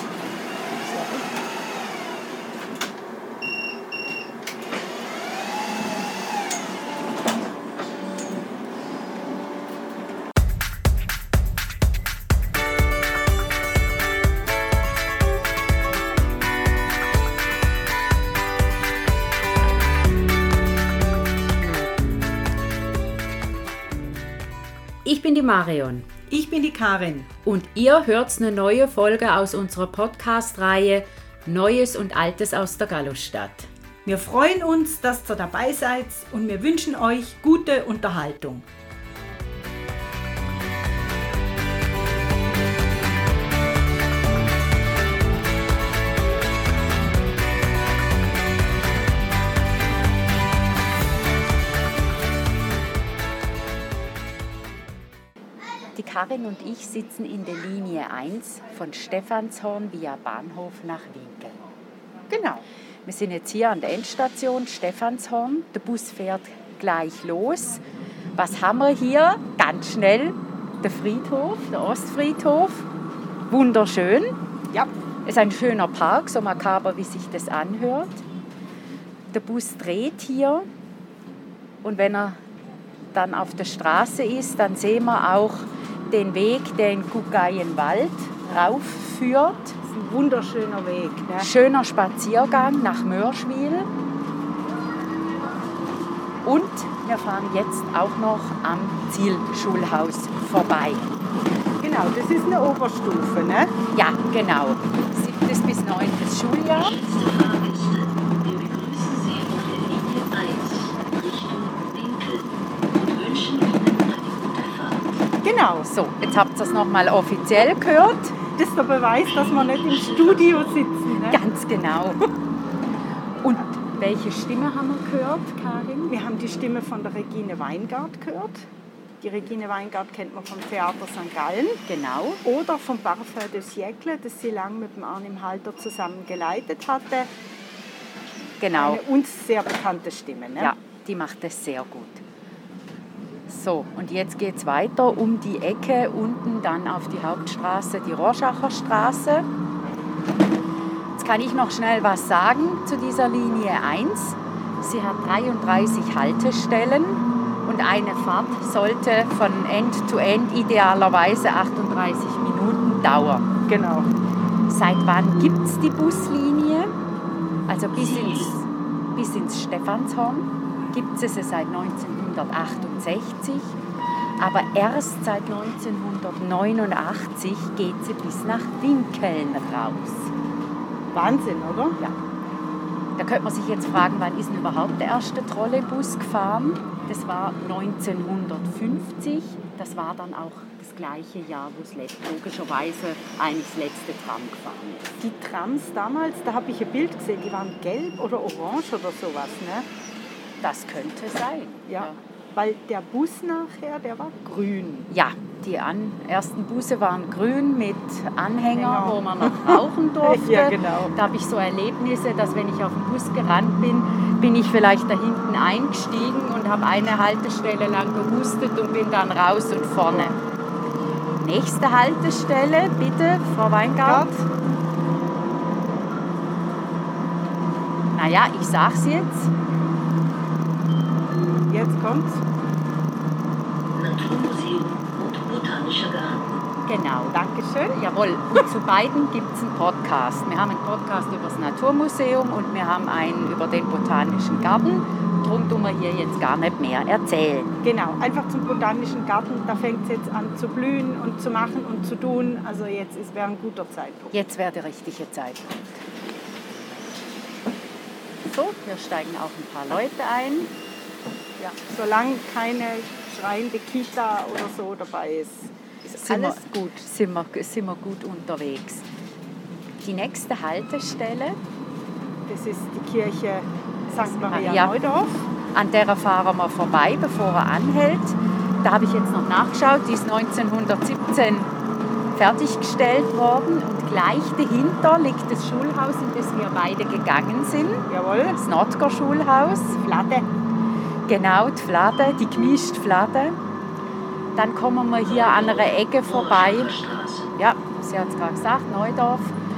die Marion. Ich bin die Karin. Und ihr hört's eine neue Folge aus unserer Podcast-Reihe Neues und Altes aus der Gallusstadt. Wir freuen uns, dass ihr dabei seid und wir wünschen euch gute Unterhaltung. Die Karin und ich sitzen in der Linie 1 von Stephanshorn via Bahnhof nach Winkel. Genau. Wir sind jetzt hier an der Endstation Stephanshorn. Der Bus fährt gleich los. Was haben wir hier? Ganz schnell der Friedhof, der Ostfriedhof. Wunderschön. Ja. Ist ein schöner Park, so makaber wie sich das anhört. Der Bus dreht hier und wenn er dann auf der Straße ist, dann sehen wir auch den Weg, der in Gugayenwald raufführt. Das ist ein wunderschöner Weg. Ne? Schöner Spaziergang nach Mörschwil. Und wir fahren jetzt auch noch am Zielschulhaus vorbei. Genau, das ist eine Oberstufe. Ne? Ja, genau. Siebtes bis neuntes Schuljahr. Genau, so. Jetzt habt ihr es nochmal offiziell gehört. Das ist der Beweis, dass wir nicht im Studio sitzen. Ne? Ganz genau. Und welche Stimme haben wir gehört, Karin? Wir haben die Stimme von der Regine Weingart gehört. Die Regine Weingart kennt man vom Theater St. Gallen. Genau. Oder vom Parfum des Siècle, das sie lang mit dem Arnim Halter zusammen geleitet hatte. Genau. Eine uns sehr bekannte Stimme. Ne? Ja, die macht das sehr gut. So, und jetzt geht es weiter um die Ecke, unten dann auf die Hauptstraße, die Rorschacher Straße. Jetzt kann ich noch schnell was sagen zu dieser Linie 1. Sie hat 33 Haltestellen und eine Fahrt sollte von End zu End idealerweise 38 Minuten dauern. Genau. Seit wann gibt es die Buslinie? Also bis ins, bis ins Stephanshorn gibt es es seit 1968, aber erst seit 1989 geht sie bis nach Winkeln raus. Wahnsinn, oder? Ja. Da könnte man sich jetzt fragen, wann ist denn überhaupt der erste Trolleybus gefahren? Das war 1950. Das war dann auch das gleiche Jahr, wo es let- logischerweise eigentlich das letzte Tram gefahren ist. Die Trams damals, da habe ich ein Bild gesehen, die waren gelb oder orange oder sowas. Ne? Das könnte sein. Ja. Weil der Bus nachher, der war grün. Ja, die an, ersten Busse waren grün mit Anhänger, Genau. wo man noch rauchen durfte. Ja, genau. Da habe ich so Erlebnisse, dass wenn ich auf den Bus gerannt bin, bin ich vielleicht da hinten eingestiegen und habe eine Haltestelle lang gehustet und bin dann raus und vorne. Nächste Haltestelle, bitte, Frau Weingart. Naja, ich sag's jetzt. Jetzt kommt's. Naturmuseum und Botanischer Garten. Genau. Dankeschön. Jawohl, und zu beiden gibt es einen Podcast. Wir haben einen Podcast über das Naturmuseum und wir haben einen über den Botanischen Garten. Darum tun wir hier jetzt gar nicht mehr erzählen. Genau, einfach zum Botanischen Garten. Da fängt es jetzt an zu blühen und zu machen und zu tun. Also jetzt ist- wäre ein guter Zeitpunkt. Jetzt wäre der richtige Zeitpunkt. So, wir steigen auch ein paar Leute ein. Ja. Solange keine schreiende Kita oder so dabei ist, ist Sind alles wir, gut. Sind wir, sind wir gut unterwegs. Die nächste Haltestelle, Das ist die Kirche St. Maria Maria. Neudorf. an der fahren wir vorbei, bevor er anhält. Da habe ich jetzt noch nachgeschaut, die ist 1917 fertiggestellt worden und gleich dahinter liegt das Schulhaus, in das wir beide gegangen sind, Jawohl. das Nordger Schulhaus. Platte. Genau, die Flade, die gemischte Flade. Dann kommen wir hier an einer Ecke vorbei. Straße. Ja, sie hat es gerade gesagt, Neudorf.